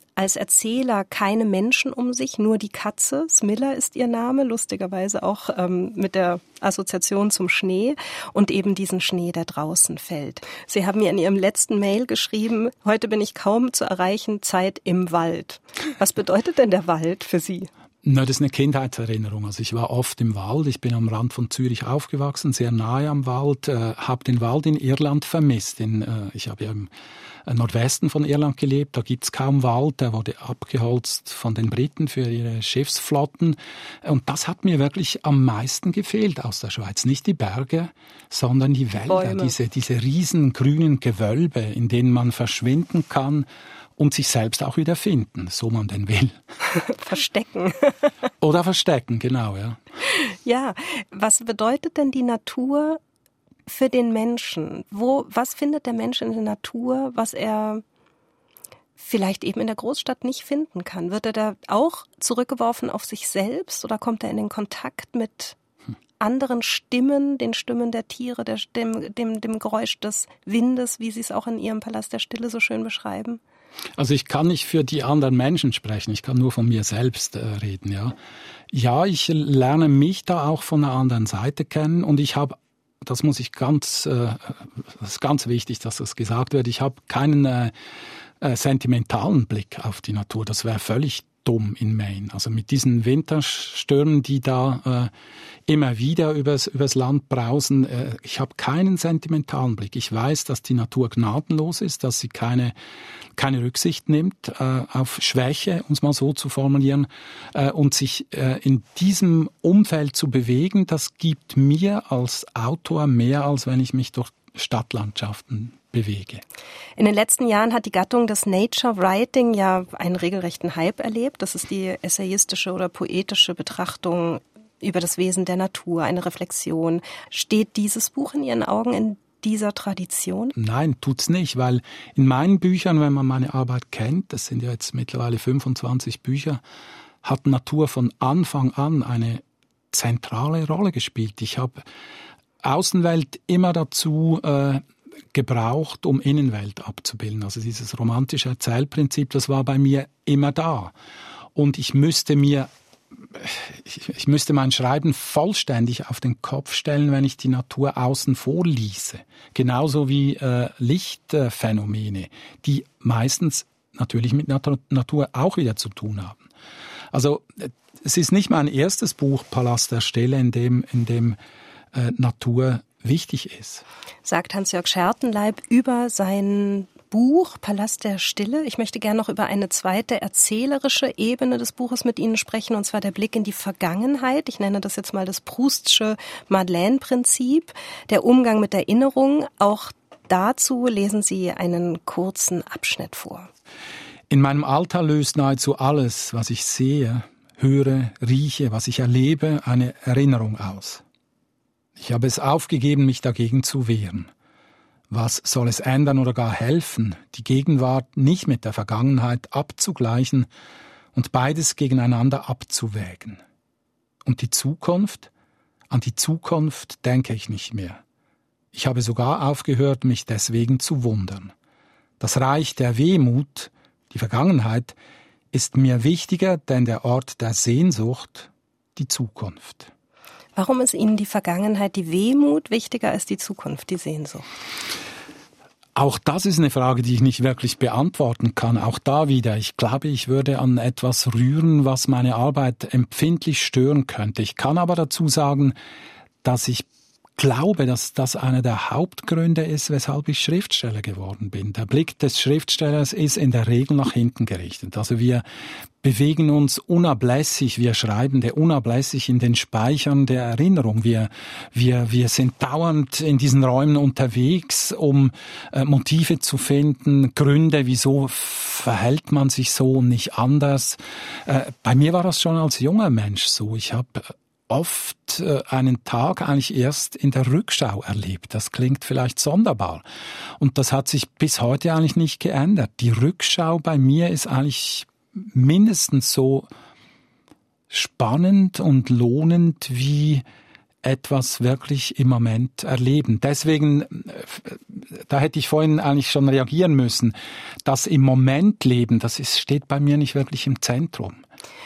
als Erzähler keine Menschen um sich, nur die Katze. Smilla ist ihr Name, lustigerweise auch ähm, mit der Assoziation zum Schnee und eben diesen Schnee, der draußen fällt. Sie haben mir in Ihrem letzten Mail geschrieben, heute bin ich kaum zu erreichen, Zeit im Wald. Was bedeutet denn der Wald für Sie? Na, das ist eine Kindheitserinnerung. Also ich war oft im Wald. Ich bin am Rand von Zürich aufgewachsen, sehr nahe am Wald. Äh, habe den Wald in Irland vermisst. In, äh, ich habe ja im Nordwesten von Irland gelebt. Da gibt's kaum Wald. Der wurde abgeholzt von den Briten für ihre Schiffsflotten. Und das hat mir wirklich am meisten gefehlt aus der Schweiz. Nicht die Berge, sondern die Wälder. Bäume. Diese, diese riesen grünen Gewölbe, in denen man verschwinden kann und sich selbst auch wieder finden, so man denn will. verstecken. Oder verstecken, genau, ja. Ja, was bedeutet denn die Natur für den Menschen? Wo, was findet der Mensch in der Natur, was er vielleicht eben in der Großstadt nicht finden kann? Wird er da auch zurückgeworfen auf sich selbst oder kommt er in den Kontakt mit anderen Stimmen, den Stimmen der Tiere, der, dem, dem, dem Geräusch des Windes, wie Sie es auch in Ihrem Palast der Stille so schön beschreiben? Also ich kann nicht für die anderen Menschen sprechen, ich kann nur von mir selbst äh, reden, ja. Ja, ich lerne mich da auch von einer anderen Seite kennen und ich habe das muss ich ganz, äh, das ist ganz wichtig, dass das gesagt wird. Ich habe keinen äh, äh, sentimentalen Blick auf die Natur. Das wäre völlig dumm in Maine. Also mit diesen Winterstürmen, die da äh, immer wieder übers, übers Land brausen, äh, ich habe keinen sentimentalen Blick. Ich weiß, dass die Natur gnadenlos ist, dass sie keine, keine Rücksicht nimmt äh, auf Schwäche, um es mal so zu formulieren, äh, und sich äh, in diesem Umfeld zu bewegen, das gibt mir als Autor mehr, als wenn ich mich durch Stadtlandschaften bewege. In den letzten Jahren hat die Gattung des Nature Writing ja einen regelrechten Hype erlebt. Das ist die essayistische oder poetische Betrachtung über das Wesen der Natur, eine Reflexion. Steht dieses Buch in Ihren Augen in dieser Tradition? Nein, tut's nicht, weil in meinen Büchern, wenn man meine Arbeit kennt, das sind ja jetzt mittlerweile 25 Bücher, hat Natur von Anfang an eine zentrale Rolle gespielt. Ich habe Außenwelt immer dazu äh, gebraucht, um Innenwelt abzubilden. Also dieses romantische Erzählprinzip, das war bei mir immer da. Und ich müsste mir ich, ich müsste mein Schreiben vollständig auf den Kopf stellen, wenn ich die Natur außen vor ließe. Genauso wie äh, Lichtphänomene, die meistens natürlich mit Natur, Natur auch wieder zu tun haben. Also es ist nicht mein erstes Buch Palast der Stille, in dem, in dem äh, Natur wichtig ist. Sagt Hans-Jörg Schertenleib über sein Buch Palast der Stille. Ich möchte gerne noch über eine zweite erzählerische Ebene des Buches mit Ihnen sprechen, und zwar der Blick in die Vergangenheit. Ich nenne das jetzt mal das Proustsche Madeleine-Prinzip, der Umgang mit Erinnerung. Auch dazu lesen Sie einen kurzen Abschnitt vor. In meinem Alter löst nahezu alles, was ich sehe, höre, rieche, was ich erlebe, eine Erinnerung aus. Ich habe es aufgegeben, mich dagegen zu wehren. Was soll es ändern oder gar helfen, die Gegenwart nicht mit der Vergangenheit abzugleichen und beides gegeneinander abzuwägen? Und die Zukunft? An die Zukunft denke ich nicht mehr. Ich habe sogar aufgehört, mich deswegen zu wundern. Das Reich der Wehmut, die Vergangenheit, ist mir wichtiger, denn der Ort der Sehnsucht, die Zukunft. Warum ist Ihnen die Vergangenheit, die Wehmut wichtiger als die Zukunft, die Sehnsucht? Auch das ist eine Frage, die ich nicht wirklich beantworten kann. Auch da wieder. Ich glaube, ich würde an etwas rühren, was meine Arbeit empfindlich stören könnte. Ich kann aber dazu sagen, dass ich glaube, dass das einer der Hauptgründe ist, weshalb ich Schriftsteller geworden bin. Der Blick des Schriftstellers ist in der Regel nach hinten gerichtet. Also wir bewegen uns unablässig, wir schreiben der unablässig in den Speichern der Erinnerung. Wir, wir, wir sind dauernd in diesen Räumen unterwegs, um äh, Motive zu finden, Gründe, wieso verhält man sich so und nicht anders. Äh, bei mir war das schon als junger Mensch so. Ich habe oft äh, einen Tag eigentlich erst in der Rückschau erlebt. Das klingt vielleicht sonderbar. Und das hat sich bis heute eigentlich nicht geändert. Die Rückschau bei mir ist eigentlich mindestens so spannend und lohnend wie etwas wirklich im Moment erleben. Deswegen, äh, da hätte ich vorhin eigentlich schon reagieren müssen. Das im Moment leben, das ist, steht bei mir nicht wirklich im Zentrum.